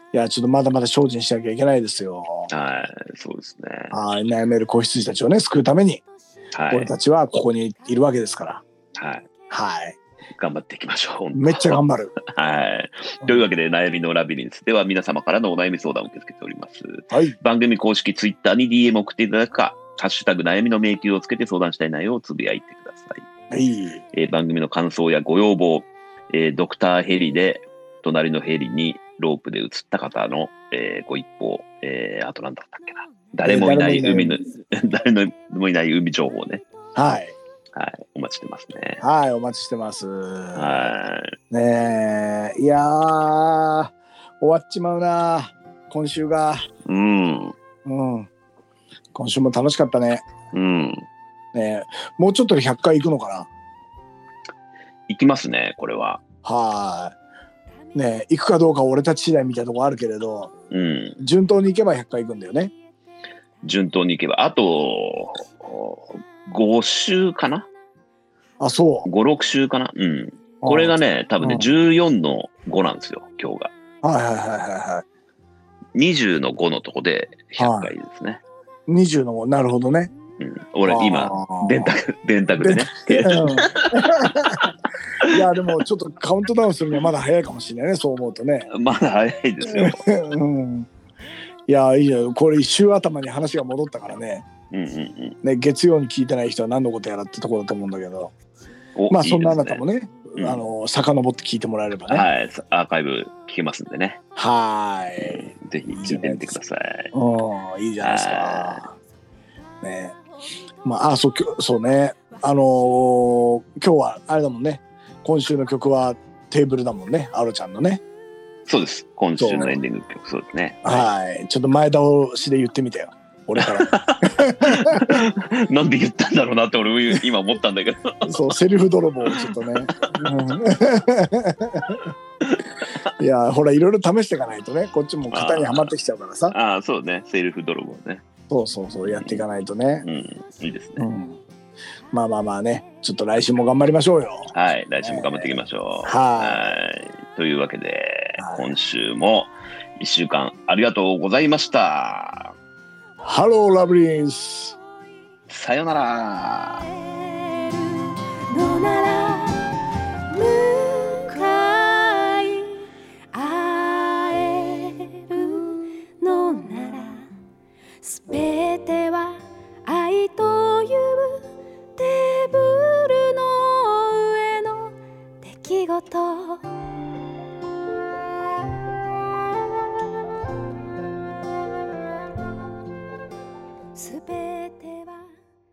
いや、ちょっとまだまだ精進しなきゃいけないですよ。はい、そうですね。はい、悩める子羊たちをね、救うために、はい俺、たちはここにいるわけですから。はい、はい。頑張っていきましょう。めっちゃ頑張る。 張はい。というわけで、悩みのラビリンスでは皆様からのお悩み相談を受け付けております。はい。番組公式ツイッターに DM を送っていただくか、ハッシュタグ悩みの迷宮をつけて相談したい内容をつぶやいてください。はい。えー番組の感想やご要望、えードクターヘリで隣のヘリにロープで移った方の、えーご一報、えーあとなんだったっけな。誰もいない海の、 誰もいない海情報ね。はい。はい、お待ちしてますね。はい、お待ちしてます。はい。ねえ、いやー、終わっちまうな、今週が。うん、うん。今週も楽しかったね。うん。ねえもうちょっとで100回行くのかな。いきますね、これは。はーい。ねえ行くかどうかは俺たち次第みたいなとこあるけれど、うん。順当に行けば100回行くんだよね。順当にいけば。あと、5週かなあ、そう。 ?5、6週かなうん。これがね、多分ね、うん14の5なんですよ、今日が。あー。はいはいはいはいは20の5のとこで100回ですね。い。20の、なるほどね。うん、俺、今、あー電 卓、電卓でね。うん いやでもちょっとカウントダウンするにはまだ早いかもしれないねそう思うとね。 まだ早いです よ。うん、いやいいよこれ週頭に話が戻ったからねうんうんうん。ね月曜に聞いてない人は何のことやらってところだと思うんだけどおまあそんなあいいなですたねもねうんあの遡って聞いてもらえればね。はい、アーカイブ聞けますんでね。はーいぜひ聞いてみてください。うんいいじゃないですか。ねまああそうきょそうねあのー今日はあれだもんね今週の曲はテーブルだもんねアロちゃんのね。そうです。今週のエンディング曲、そうですね。はい。ちょっと前倒しで言ってみたよ。俺から。 なんで言ったんだろうなって俺も今思ったんだけど。そう、セリフ泥棒をちょっとね。うん いや、ほら、いろいろ試していかないとね、こっちも型にはまってきちゃうからさ。ああ、そうね。セルフ泥棒ね。そうそうそう、やっていかないとねう。ん、いいですうね。ん。まあまあまあね、ちょっと来週も頑張りましょうよ。はい、来週も頑張っていきましょう。ははい。というわけで、はい今週も1週間ありがとうございました。い。ハロー、ラブリンス。さよなら。のなら向かい合えるのならすべては愛というテーブルの上の出来事すべては